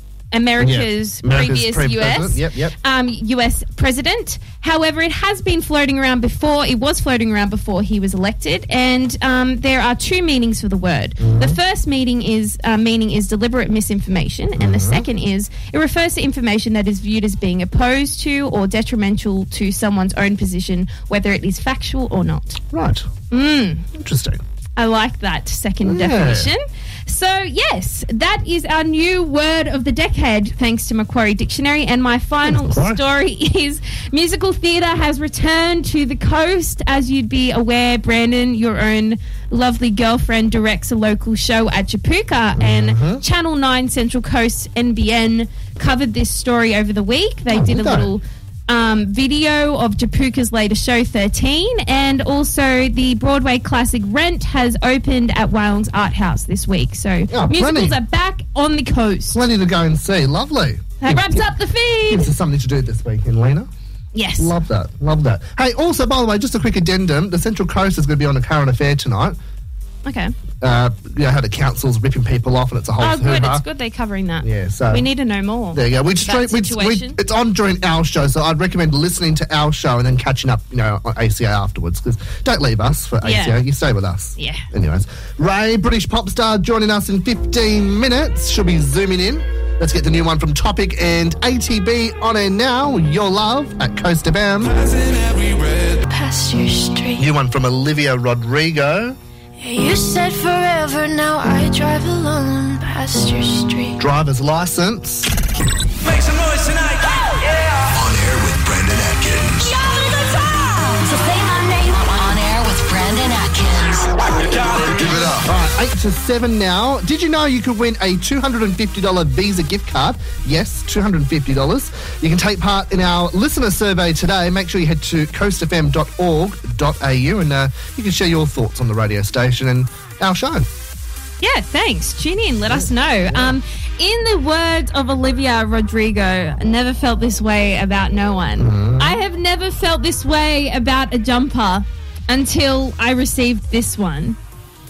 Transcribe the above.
America's Yeah. America's previous pre- US president. Yep, yep. Um, US president. However, it has been floating around before. It was floating around before he was elected, and um, there are two meanings for the word. Mm-hmm. The first meaning is uh, meaning is deliberate misinformation, and the Mm-hmm. second is it refers to information that is viewed as being opposed to or detrimental to someone's own position, whether it is factual or not. Right. Mm. Interesting. I like that second Yeah. definition. So, yes, that is our new word of the decade, thanks to Macquarie Dictionary. And my final story is musical theatre has returned to the coast. As you'd be aware, Brandon, your own lovely girlfriend, directs a local show at Chapuka. And Channel 9 Central Coast NBN covered this story over the week. They Oh, did a did they? little um, video of Japuka's latest show, 13, and also the Broadway classic Rent has opened at Wales Art House this week. So Oh, musicals plenty. are back on the coast. Plenty to go and see. Lovely. That wraps up the feed. Gives us something to do this weekend, Lena. Yes. Love that. Love that. Hey, also, by the way, just a quick addendum. The Central Coast is going to be on a current affair tonight. Okay. Uh, you know how the council's ripping people off and it's a whole Oh, good. hoo-ha. It's good they're covering that. Yeah, so- we need to know more. There you go. We just about we, we, situation. it's on during our show, so I'd recommend listening to our show and then catching up, you know, on ACA afterwards. Because don't leave us for Yeah. ACA. You stay with us. Yeah. Anyways, Ray, British pop star, joining us in 15 minutes. She'll be zooming in. Let's get the new one from Topic and ATB on air now. Your love at Coast of M. Past your street. New one from Olivia Rodrigo. You said forever, now I drive alone past your street. Driver's license. Make some noise tonight. On air with Brandon Atkins. So say my name on air with Brandon Atkins. Give it up. All right, eight to seven now. Did you know you could win a two hundred and fifty dollar Visa gift card? Yes, two hundred and fifty dollars. You can take part in our listener survey today. Make sure you head to coastfm.org.au and uh, you can share your thoughts on the radio station and our show. Yeah, thanks. Tune in. Let us know. Um, in the words of Olivia Rodrigo, I never felt this way about no one. Mm-hmm. I have never felt this way about a jumper until I received this one.